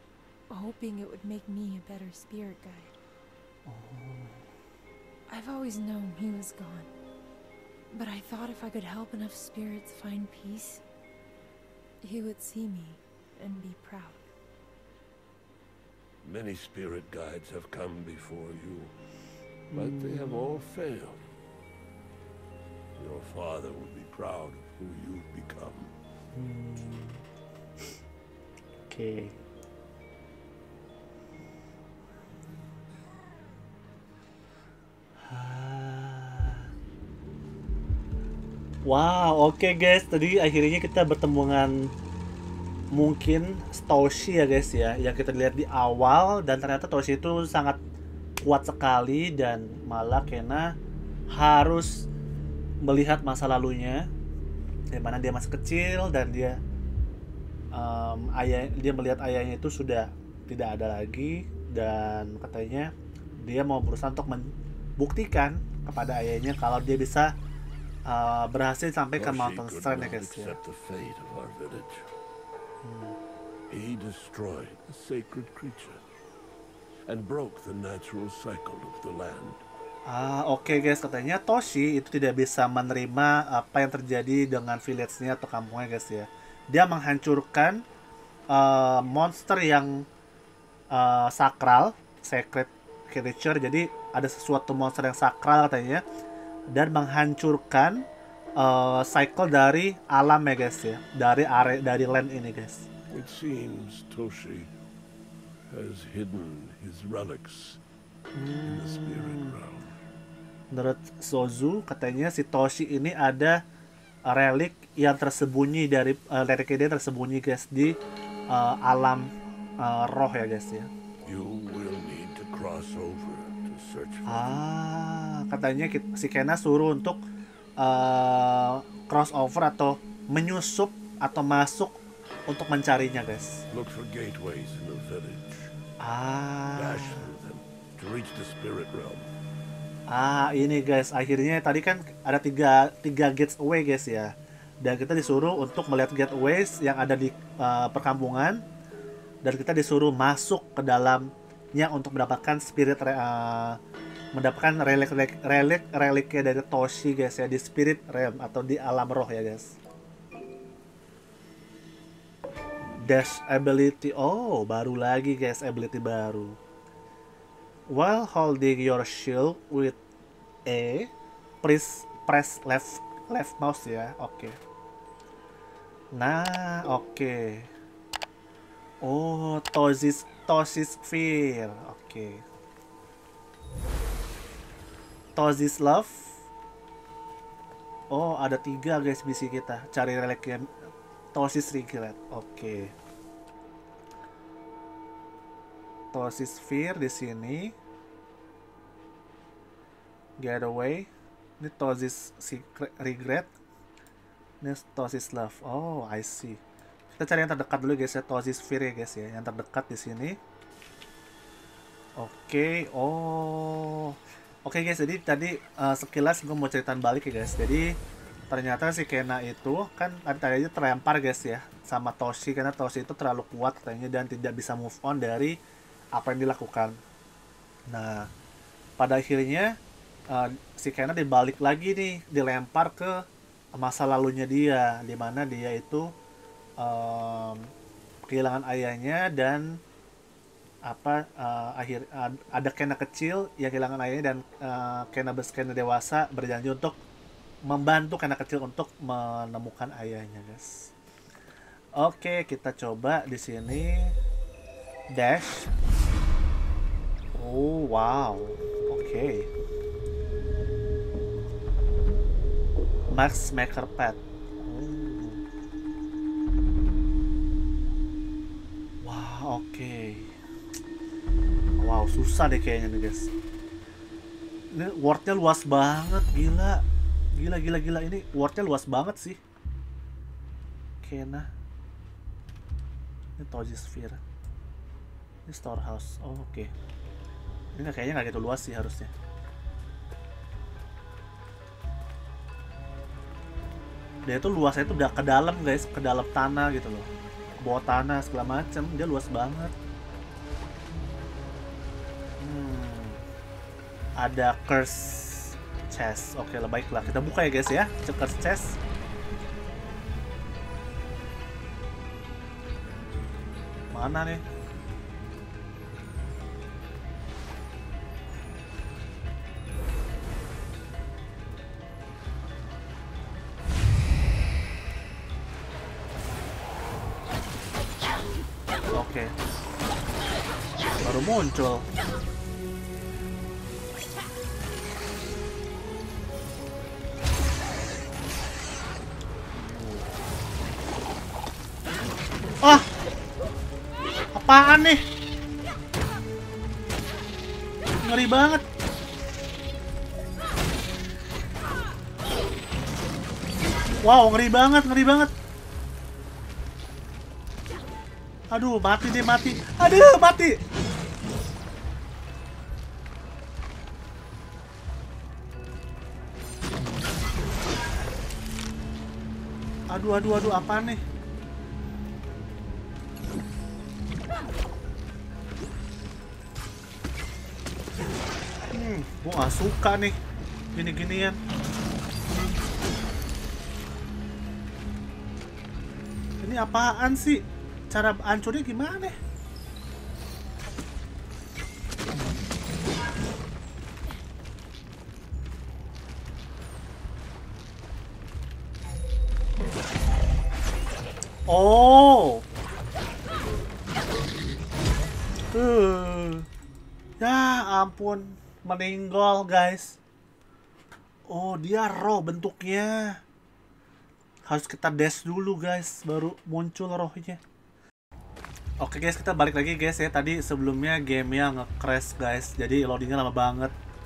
hoping it would make me a better spirit guide. I've always known he was gone, but I thought if I could help enough spirits find peace, he would see me and be proud. Many spirit guides have come before you, but they have all failed. Your father would be proud of who you've become. Oke. Ah. Wow, oke guys. Tadi akhirnya kita bertemu dengan mungkin Toshi ya guys ya, yang kita lihat di awal dan ternyata Toshi itu sangat kuat sekali dan malah Kena harus melihat masa lalunya di mana dia masih kecil dan dia em, ayah dia melihat ayahnya itu sudah tidak ada lagi dan katanya dia mau berusaha untuk membuktikan kepada ayahnya kalau dia bisa eh, berhasil sampai ke Mountain Shrine ya guys ya. the. He destroyed a sacred creature and broke the natural cycle of the land. Ah, oke guys, katanya Toshi itu tidak bisa menerima apa yang terjadi dengan village-nya atau kampungnya guys ya. Dia menghancurkan eh, monster yang eh, sakral, sacred creature. Jadi ada sesuatu monster yang sakral katanya dan menghancurkan eh, cycle dari alam ya guys ya, dari area dari land ini guys. It seems Toshi has hidden his relics in the spirit realm. Menurut Sozu, katanya si Toshi ini ada relik yang tersembunyi dari uh, reliknya dia tersembunyi guys di uh, alam uh, roh ya guys ya. You will need to cross over Ah, katanya si Kena suruh untuk uh, crossover atau menyusup atau masuk untuk mencarinya guys. Look for gateways in the village. Ah, Dash through them to reach the spirit realm. ah ini guys akhirnya tadi kan ada tiga tiga gates away guys ya. Dan kita disuruh untuk melihat gateways yang ada di uh, perkampungan dan kita disuruh masuk ke dalamnya untuk mendapatkan spirit uh, mendapatkan relik relik relik reliknya dari Toshi guys ya di spirit realm atau di alam roh ya guys. Dash ability. Oh, baru lagi guys ability baru. While holding your shield with A, press press left left mouse ya. Oke. Nah, oke. Oh, Tosis Tosis Sphere. Oke. Tosis Love. Oh, ada tiga guys misi kita. Cari reliknya Tosis Regret. Oke. Tosis Sphere di sini. Getaway. Ini Tosis Secret Regret. Ini Tosis Love. Oh, I see. Kita cari yang terdekat dulu guys ya, Tosis Sphere ya guys ya, yang terdekat di sini. Oke, oh. Oke guys, jadi tadi eh, sekilas gue mau ceritain balik ya guys. Jadi ternyata si Kena itu kan tadi aja terlempar guys ya sama Toshi karena Toshi itu terlalu kuat katanya dan tidak bisa move on dari apa yang dilakukan. Nah, pada akhirnya eh, si Kena dibalik lagi nih, dilempar ke masa lalunya dia, di mana dia itu em, kehilangan ayahnya dan apa eh, akhir ad- ada Kena kecil yang kehilangan ayahnya dan eh, Kena bes Kena dewasa berjanji untuk membantu Kena kecil untuk menemukan ayahnya, guys. Oke, kita coba di sini dash. Oh, wow. Oke. Max Maker Pad. Oke. Wow, susah deh kayaknya nih, guys. Ini wordnya luas banget, gila. Gila, gila, gila. Ini wordnya luas banget sih. Kena. Ini Toji Sphere. Ini storehouse. Oh, oke. Ini kayaknya nggak gitu luas sih harusnya. Dia tuh luasnya tuh udah ke dalam guys, ke dalam tanah gitu loh. Bawah tanah segala macem, dia luas banget. Hmm. Ada curse chest. Oke lah baiklah, kita buka ya guys ya, curse chest. Mana nih? Muncul. Ah! Apaan nih? Ngeri banget. Wow, ngeri banget, ngeri banget. Aduh, mati deh, mati. Aduh, mati. Aduh, aduh, aduh, apa nih? Hmm, gua gak suka nih gini-ginian. Ini apaan sih? Cara hancurnya gimana? Ampun, meninggal guys. Oh, dia roh bentuknya. Harus kita dash dulu guys, baru muncul rohnya. Oke guys, kita balik lagi guys ya. Tadi sebelumnya gamenya nge-crash guys, jadi loadingnya lama banget.